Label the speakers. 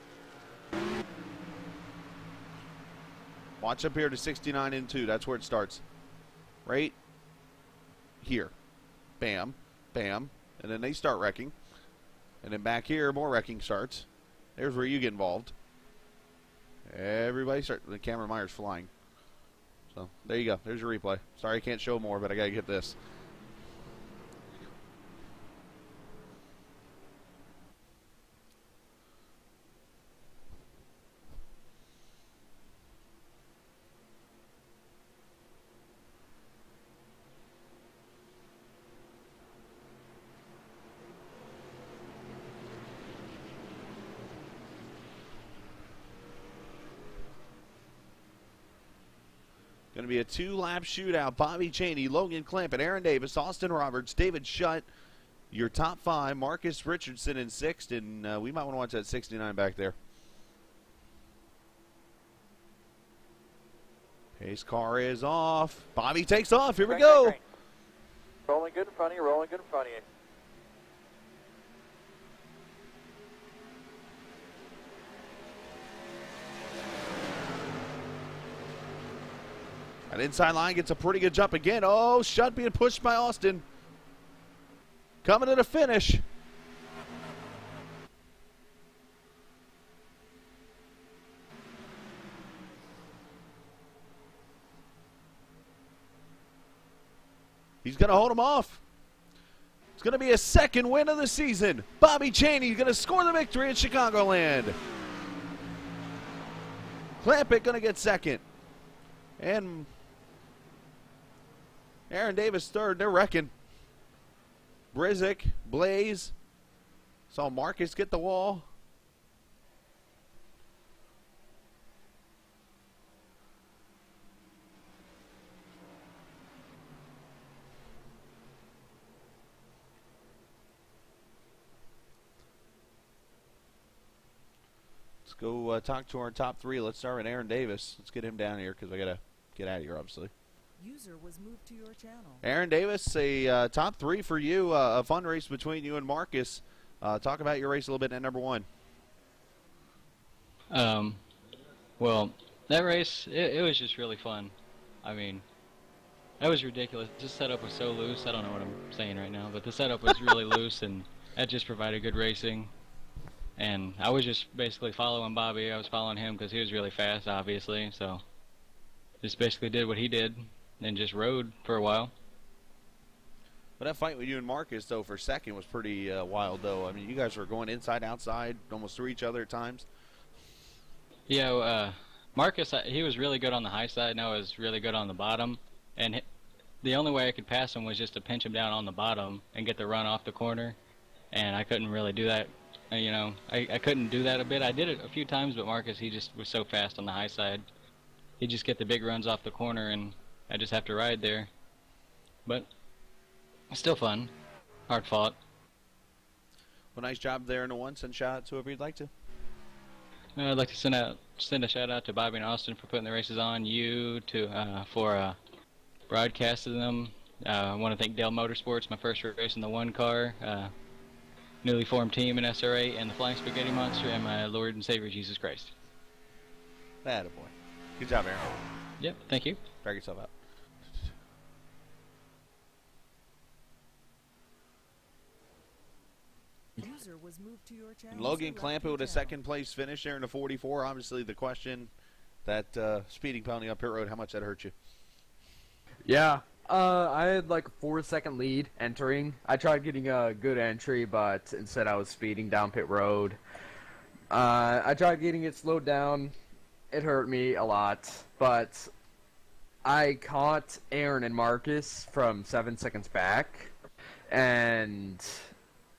Speaker 1: Watch up here to 69 and 2. That's where it starts. Right here. Bam. Bam. And then they start wrecking. And then back here, more wrecking starts. There's where you get involved. Everybody start. The Cameron Meyer's flying. So there you go. There's your replay. Sorry I can't show more, but I got to get this. Be a two lap shootout. Bobby Cheney, Logan Clamp, and Aaron Davis, Austin Roberts, David Shutt, your top five. Marcus Richardson in sixth, and uh, we might want to watch that 69 back there. Pace car is off. Bobby takes off. Here we go.
Speaker 2: Rolling good in front of you, rolling good in front of you.
Speaker 1: That inside line gets a pretty good jump again. Oh, Shutt being pushed by Austin. Coming to the finish. He's going to hold him off. It's going to be a second win of the season. Bobby Cheney going to score the victory in Chicagoland. Clampett going to get second. And Aaron Davis third. They're wrecking. Brizik, Blaze. Saw Marcus get the wall. Let's go uh, talk to our top three. Let's start with Aaron Davis. Let's get him down here because I got to get out of here, obviously.
Speaker 3: User was moved to your channel.
Speaker 1: Aaron Davis, a uh, top three for you, uh, a fun race between you and Marcus. Uh, talk about your race a little bit at number one.
Speaker 4: Um, well, that race, it, it was just really fun. I mean, that was ridiculous. This setup was so loose. I don't know what I'm saying right now, but the setup was really loose, and that just provided good racing. And I was just basically following Bobby. I was following him because he was really fast, obviously. So just basically did what he did and just rode for a while.
Speaker 1: But that fight with you and Marcus, though, for second was pretty uh, wild, though. I mean, you guys were going inside, outside, almost through each other at times.
Speaker 4: Yeah, uh, Marcus, uh, he was really good on the high side, and I was really good on the bottom. And the only way I could pass him was just to pinch him down on the bottom and get the run off the corner. And I couldn't really do that. Uh, You know, I, I couldn't do that a bit. I did it a few times, but Marcus, he just was so fast on the high side. He'd just get the big runs off the corner, and I just have to ride there. But still fun. Hard fought.
Speaker 1: Well, nice job there in the one. Send shout out to whoever you'd like to.
Speaker 4: Uh, I'd like to send out send a shout out to Bobby and Austin for putting the races on. You to uh, for uh, broadcasting them. Uh, I want to thank Dell Motorsports, my first race in the one car, uh, newly formed team in SRA, and the Flying Spaghetti Monster, and my Lord and Savior Jesus Christ.
Speaker 1: That boy. Good job, Aaron.
Speaker 4: Yep, thank you.
Speaker 1: Drag yourself out.
Speaker 3: User was moved to your channel.
Speaker 1: Logan
Speaker 3: User left
Speaker 1: Clampett with a second place finish there in the 44. Obviously, the question that uh, speeding penalty up pit road, how much that hurt you?
Speaker 5: Yeah. Uh, I had like a four second lead entering. I tried getting a good entry, but instead I was speeding down pit road. Uh, I tried getting it slowed down. It hurt me a lot, but I caught Aaron and Marcus from seven seconds back, and